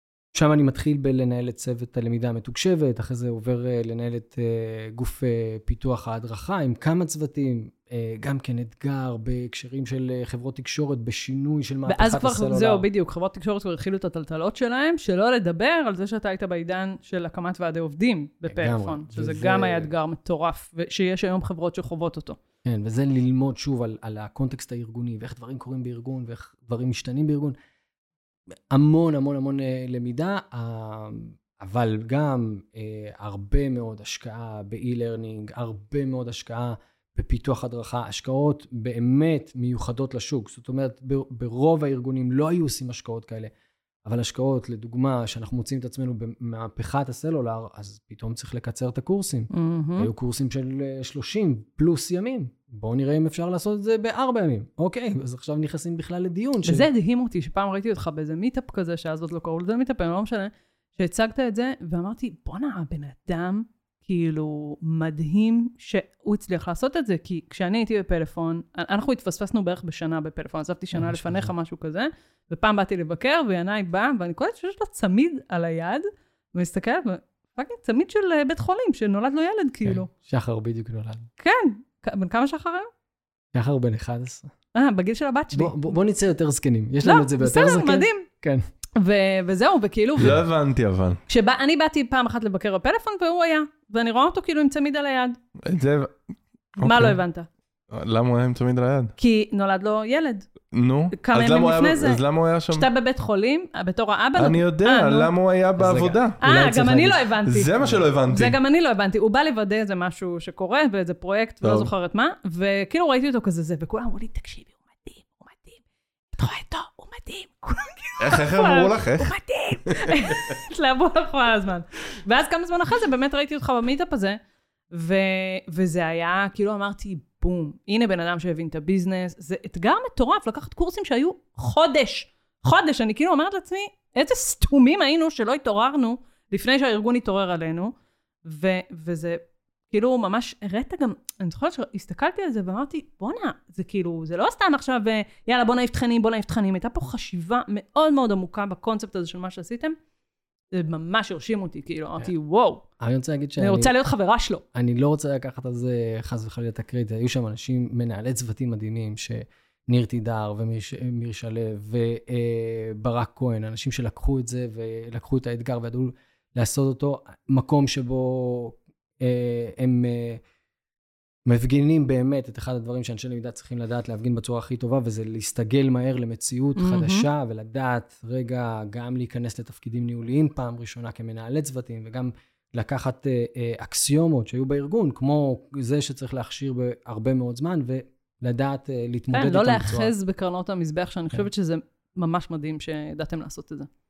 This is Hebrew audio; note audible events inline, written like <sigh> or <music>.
שם אני מתחיל בלנהל את צוות הלמידה המתוקשבת, אחרי זה עובר אה, לנהל את אה, גוף אה, פיתוח ההדרכה עם כמה צוותים, גם כן אתגר בהקשרים של אה, חברות תקשורת, בשינוי של מהפכת ואז הסלולר. כבר, זהו, בדיוק, חברות תקשורת כבר התחילו את הטלטלות שלהם, שלא לדבר על זה שאתה היית בעידן של הקמת ועדי עובדים בפלאפון, שזה וזה- גם היה אתגר מטורף, ושיש היום חברות שחוות אותו. כן, וזה ללמוד שוב על, על הקונטקסט הארגוני, ואיך דברים קורים בארגון, ואיך דברים משתנים בארגון. המון המון המון אה, למידה, אה, אבל גם אה, הרבה מאוד השקעה ב-e-learning, הרבה מאוד השקעה בפיתוח הדרכה, השקעות באמת מיוחדות לשוק. זאת אומרת, ברוב הארגונים לא היו עושים השקעות כאלה, אבל השקעות, לדוגמה, שאנחנו מוצאים את עצמנו במהפכת הסלולר, אז פתאום צריך לקצר את הקורסים. מהמם. היו קורסים של אה, 30 פלוס ימים. בואו נראה אם אפשר לעשות את זה בארבע ימים. אוקיי, אז עכשיו נכנסים בכלל לדיון. של- וזה הדהים אותי, שפעם ראיתי אותך באיזה מיטאפ כזה, שאז עוד לא קראו לזה מיטאפ, לא משנה, שהצגת את זה, ואמרתי, בואנה, הבן אדם, כאילו, מדהים שהוא הצליח לעשות את זה, כי כשאני הייתי בפלאפון, אנחנו התפספסנו בערך בשנה בפלאפון, עזבתי שנה משהו לפניך. משהו כזה, ופעם באתי לבקר, וינאי בא, ואני קולטת שיש לו צמיד על היד, ומסתכלת, פאקינג צמיד של אה, בית חולים, שנולד לו ילד, כן, כאילו. שחר בדיוק נולד. כן, בן כמה שחר היום? שחר בן 11. אה, בגיל של הבת שלי. בוא, בוא, בוא נצא יותר זקנים. יש לנו את זה ביותר לא, זקן. בסדר, מדהים. כן. ו- וזהו, וכאילו, לא הבנתי אבל. כשאני באתי פעם אחת לבקר בפלאפון, והוא היה, ואני רואה אותו כאילו עם צמיד על היד. את זה... מה אוקיי. לא הבנת? למה הוא היה עם צמיד על היד? כי נולד לו ילד. נו. כמה אז ימים למה הוא היה- לפני זה. אז למה הוא היה שם? כשאתה בבית חולים, בתור האבא... אני אה, יודע, נו. למה הוא היה בעבודה? אה, גם אני. לא הבנתי. זה מה שלא הבנתי. זה גם אני לא הבנתי. הוא בא לוודא איזה משהו שקורה, ואיזה פרויקט, ולא טוב. זוכרת מה, וכאילו ראיתי אותו כזה זה, וכולם אמרו לי, תקשיבי, הוא מדהים, הוא מדהים. את רואה אותו, מדהים. כולם איך איך הם אמרו לך? איך? הוא מדהים. <laughs> התלהבו לך כל הזמן. ואז כמה זמן אחרי זה באמת ראיתי אותך במיטאפ הזה, ו... וזה היה, כאילו אמרתי, בום, הנה בן אדם שהבין את הביזנס. זה אתגר מטורף לקחת קורסים שהיו חודש. חודש, אני כאילו אומרת לעצמי, איזה סתומים היינו שלא התעוררנו לפני שהארגון התעורר עלינו, ו... וזה כאילו ממש הראת גם, אני זוכרת שהסתכלתי על זה ואמרתי, בואנה, זה כאילו, זה לא סתם עכשיו, אה, יאללה, בוא נעיף תכנים, בוא נעיף תכנים. הייתה פה חשיבה מאוד מאוד עמוקה בקונספט הזה של מה שעשיתם. זה ממש הרשים אותי, כאילו, אמרתי, וואו, אני רוצה להגיד שאני אני רוצה להיות חברה שלו. אני לא רוצה לקחת על זה חס וחלילה את הקרדיט. היו שם אנשים, מנהלי צוותים מדהימים, שניר תידר ומיר שלו וברק כהן, אנשים שלקחו את זה ולקחו את האתגר וידעו לעשות אותו, מקום שבו אה, הם אה, מפגינים באמת את אחד הדברים שאנשי למידה צריכים לדעת להפגין בצורה הכי טובה, וזה להסתגל מהר למציאות מהמם. חדשה ולדעת רגע גם להיכנס לתפקידים ניהוליים פעם ראשונה כמנהלי צוותים, וגם לקחת אה, אה, אקסיומות שהיו בארגון, כמו זה שצריך להכשיר בהרבה מאוד זמן, ולדעת אה, להתמודד כן, איתם לא בצורה... להאחז בקרנות המזבח, שאני כן. חושבת שזה ממש מדהים שידעתם לעשות את זה.